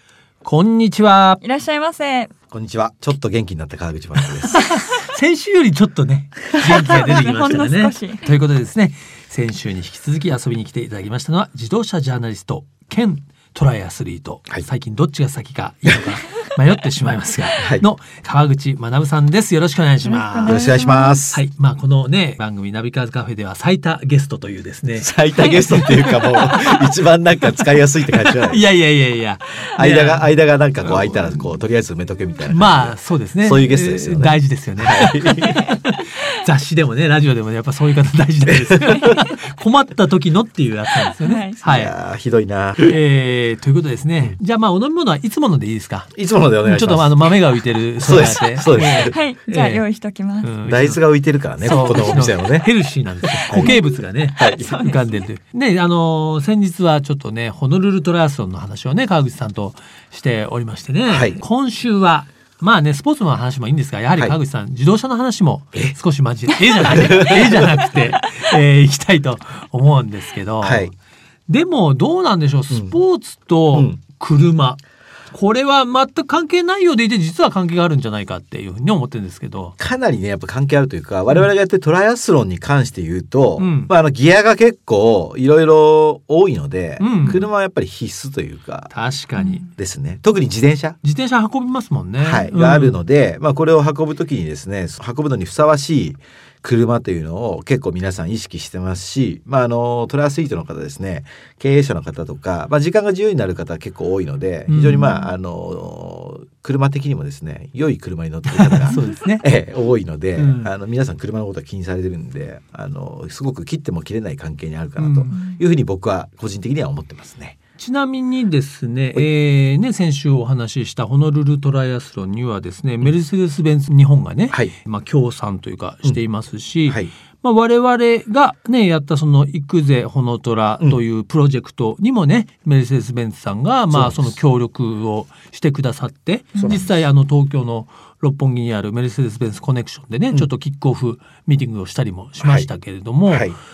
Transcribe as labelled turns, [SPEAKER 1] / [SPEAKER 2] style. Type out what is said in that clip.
[SPEAKER 1] こんにちはい
[SPEAKER 2] らっしゃいませ。
[SPEAKER 3] こんにちは。ちょっと元気になった川口真由です。
[SPEAKER 1] 先週よりちょっとね元気が出て きました
[SPEAKER 2] ほ
[SPEAKER 1] よ
[SPEAKER 2] んの
[SPEAKER 1] ね
[SPEAKER 2] 少し。
[SPEAKER 1] ということでですね先週に引き続き遊びに来ていただきましたのは自動車ジャーナリスト兼トライアスリート、
[SPEAKER 3] はい
[SPEAKER 1] 最近どっちが先かいいのか迷ってしまい ますが、
[SPEAKER 3] い
[SPEAKER 1] の川口学さんですよろしくお願いし
[SPEAKER 2] よろ
[SPEAKER 1] ま
[SPEAKER 2] く
[SPEAKER 1] す
[SPEAKER 3] よろしくお願いします。
[SPEAKER 1] はい、まあこのね番組ナビカーズカフェでは最多ゲストというですね
[SPEAKER 3] 最多ゲストっていうかもう、一番なんか使いやすいって感じじゃな い
[SPEAKER 1] いやいやいやいや
[SPEAKER 3] 間が、
[SPEAKER 1] いや
[SPEAKER 3] 間がなんかこう空いたら、こう、とりあえず埋めとけみたいな。
[SPEAKER 1] まあそうですね
[SPEAKER 3] そういうゲストですよね
[SPEAKER 1] えー大事ですよね雑誌でもねラジオでもねやっぱそういう方大事なんですよ ね困った時のっていうやつなんですよね
[SPEAKER 3] いやーひどいな。
[SPEAKER 1] えー、ということですね。じゃあまあお飲み物はいつものでいいですか。
[SPEAKER 3] いつものでお願いします。
[SPEAKER 1] ちょっとあの豆が浮いてる
[SPEAKER 3] そうですそうです
[SPEAKER 2] はい。じゃあ、
[SPEAKER 1] ええ
[SPEAKER 2] 用意しときます。
[SPEAKER 1] うん
[SPEAKER 3] 大豆が浮いてるからね、
[SPEAKER 1] そう
[SPEAKER 3] ここのお店もね。
[SPEAKER 1] ヘルシーなんですよ。固形物がね、浮かんでるという。ね、あのー先日はちょっとね、ホノルルトライアスロンの話をね、川口さんとしておりましてね、
[SPEAKER 3] はい
[SPEAKER 1] 今週は、まあね、スポーツの話もいいんですが、やはり
[SPEAKER 3] はい
[SPEAKER 1] 川口さん、自動車の話も少し交えて、えじゃなく て、えじゃなくて、えー行きたいと思うんですけど、
[SPEAKER 3] はい
[SPEAKER 1] でもどうなんでしょう、スポーツ
[SPEAKER 3] う
[SPEAKER 1] と
[SPEAKER 3] ん
[SPEAKER 1] 車。これは全く関係ないようでいて実は関係があるんじゃないかっていうふうに思ってるんですけど。
[SPEAKER 3] かなりね、やっぱ関係あるというか、我々がやってるトライアスロンに関して言うと、
[SPEAKER 1] うん
[SPEAKER 3] まあ、あの、ギアが結構、いろいろ多いので、
[SPEAKER 1] うん
[SPEAKER 3] 車はやっぱり必須というか、
[SPEAKER 1] 確かに。
[SPEAKER 2] うん
[SPEAKER 3] ですね。特に自転車。
[SPEAKER 1] 自転車運びますもんね。
[SPEAKER 3] はい、
[SPEAKER 1] うん
[SPEAKER 3] があるので、まあ、これを運ぶときにですね運ぶのにふさわしい車というのを結構皆さん意識してますし、まあ、あのトラアスリートの方ですね経営者の方とか、まあ、時間が自由になる方結構多いので非常に、
[SPEAKER 1] うん
[SPEAKER 3] まあ、あの車的にもですね良い車に乗ってる方 が
[SPEAKER 1] そうですね。
[SPEAKER 3] ええ多いので、
[SPEAKER 1] うん
[SPEAKER 3] あの皆さん車のことは気にされてるんであのすごく切っても切れない関係にあるかなと
[SPEAKER 1] うん
[SPEAKER 3] いうふうに僕は個人的には思ってますね。
[SPEAKER 1] ちなみにですね、えーね、先週お話ししたホノルルトライアスロンにはですね、メルセデス・ベンツ日本がね、
[SPEAKER 3] はい
[SPEAKER 1] まあ、協賛というかしていますし、
[SPEAKER 3] はい
[SPEAKER 1] まあ、我々がね、やったその、行くぜ、ホノトラというプロジェクトにもね、メルセデス・ベンツさんが、まあ、そ
[SPEAKER 3] そうで
[SPEAKER 1] の
[SPEAKER 3] す
[SPEAKER 1] 協力をしてくださって、
[SPEAKER 3] うなん
[SPEAKER 1] 実
[SPEAKER 3] です
[SPEAKER 1] 際、あの、東京の六本木にあるメルセデス・ベンツコネクションでね、ちょっとキックオフミーティングをしたりもしましたけれども、
[SPEAKER 3] はい